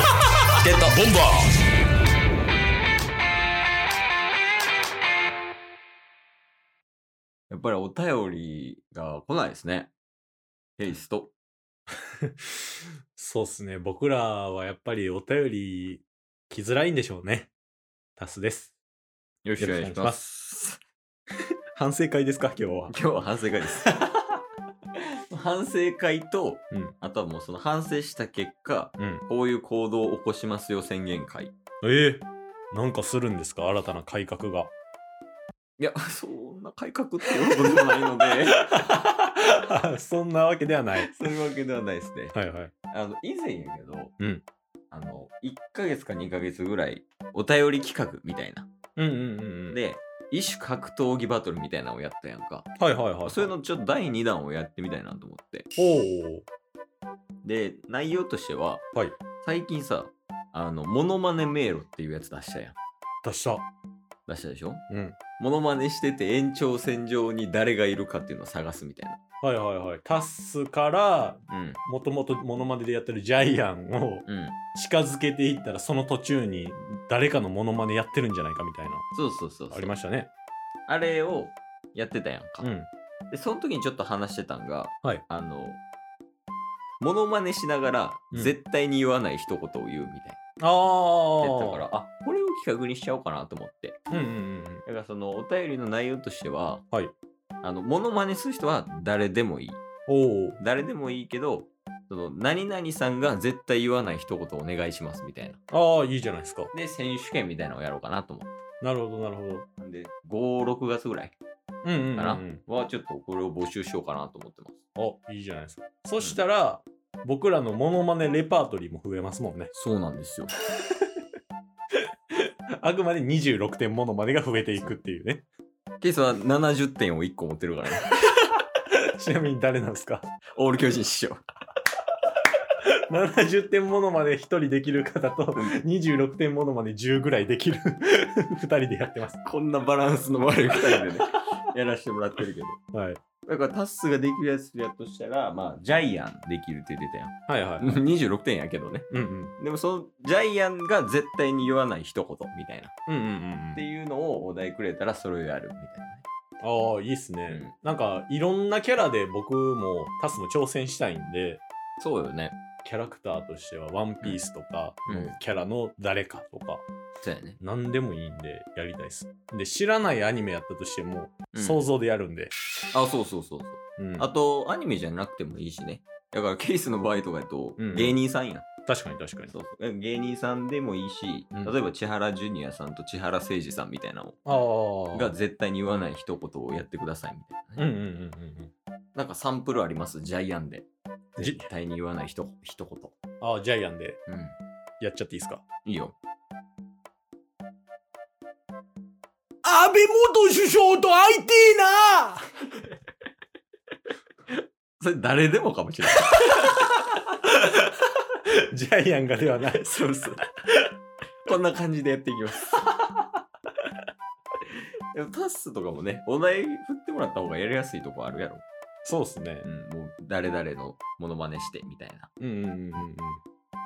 ゲットボンバーやっぱりお便りが来ないですね。ヘイスト。 そうっすね僕らはやっぱりお便り来づらいんでしょうねタスですよろしくお願いよしろしくお願いしまます。反省会ですか今日は今日は反省会 です。反省会と、うんあとはもうその反省した結果、うんこういう行動を起こしますよ宣言会。えー、なんかするんですか新たな改革がいや、そんな改革ってことでもない ので、そんなわけではないそういうわけではないですね。はいはいあの以前やけど、うんあの1ヶ月か2ヶ月ぐらいお便り企画みたいなうんうんうんうんで異種格闘技バトルみたいなのをやったやんかはいはいはいそういうのちょっと第2弾をやってみたいなと思っておおで内容としては、はい最近さあのモノマネ迷路っていうやつ出したやん出した出したでしょうんモノマネしてて延長線上に誰がいるかっていうのを探すみたいはいはいはいタスからなうんもともとモノマネでやってるジャイアンをうん近づけていったらその途中に誰かのモノマネやってるんじゃないかみたいなそうそうそうそうありましたねあれをやってたやんか、うんでその時にちょっと話してたんが、はいあのモノマネしながらうん絶対に言わない一言を言うみたいあな、あやったからあこれを企画にしちゃおうかなと思ってうんうんうんうんだからそのお便りの内容としては、はいあのモノマネする人は誰でもいいおお誰でもいいけどその何々さんが絶対言わない一言お願いしますみたいなああいいじゃないですかで選手権みたいなのをやろうかなと思ってなるほどなるほどなんで56月ぐらいうんうん、うん、かな、はちょっとこれを募集しようかなと思ってますおいいじゃないですかそしたら、僕らのモノマネレパートリーも増えますもんね そうなんですよあくまで26点モノマネが増えていくっていうね ケイスは70点を1個持ってるからね。 ちなみに誰なんですかオール巨人師匠。 70点モノマネ1人できる方と26点モノマネ10ぐらいできる 2人でやってますこんなバランスの悪い2人で ね、やらせてもらってるけど。はいだからタッスができるやつやとしたら、まあ、ジャイアンできるって言ってはいはいたやん。26点やけどね。うんうんでもその、ジャイアンが絶対に言わない一言みたいな。っうんうんうんていうのをお題くれたら、それをやるみたいなね。ああいいっすね、うんなんかいろんなキャラで僕もタスも挑戦したいんでそうよね。キャラクターとしては「ワンピースとかうんのキャラの誰かとか、そうやね。何でもいいんでやりたいっすで知らないアニメやったとしても、うん想像でやるんで、あ、そうそうそうそう。うん、あと、アニメじゃなくてもいいしね。だから、ケイスの場合とかやとうん、芸人さんやん。確かに確かにそうそう芸人さんでもいいし、うん例えば千原ジュニアさんと千原誠二さんみたいなのああが絶対に言わない一言をやってくださいみたいな、うんねうんうんうんなんかサンプルありますジャイアンでうんじ絶対に言わない一一言ああジャイアンでうんやっちゃっていいっすかいいよ安倍元首相と会いてえなそれ誰でもかもしれないジャイアンがではないそうそうこんな感じでやっていきます でもタッスとかもねお題振ってもらった方がやりやすいとこあるやろ、そうっすねうん、もう誰々のモノマネしてみたいなうんうんうんうん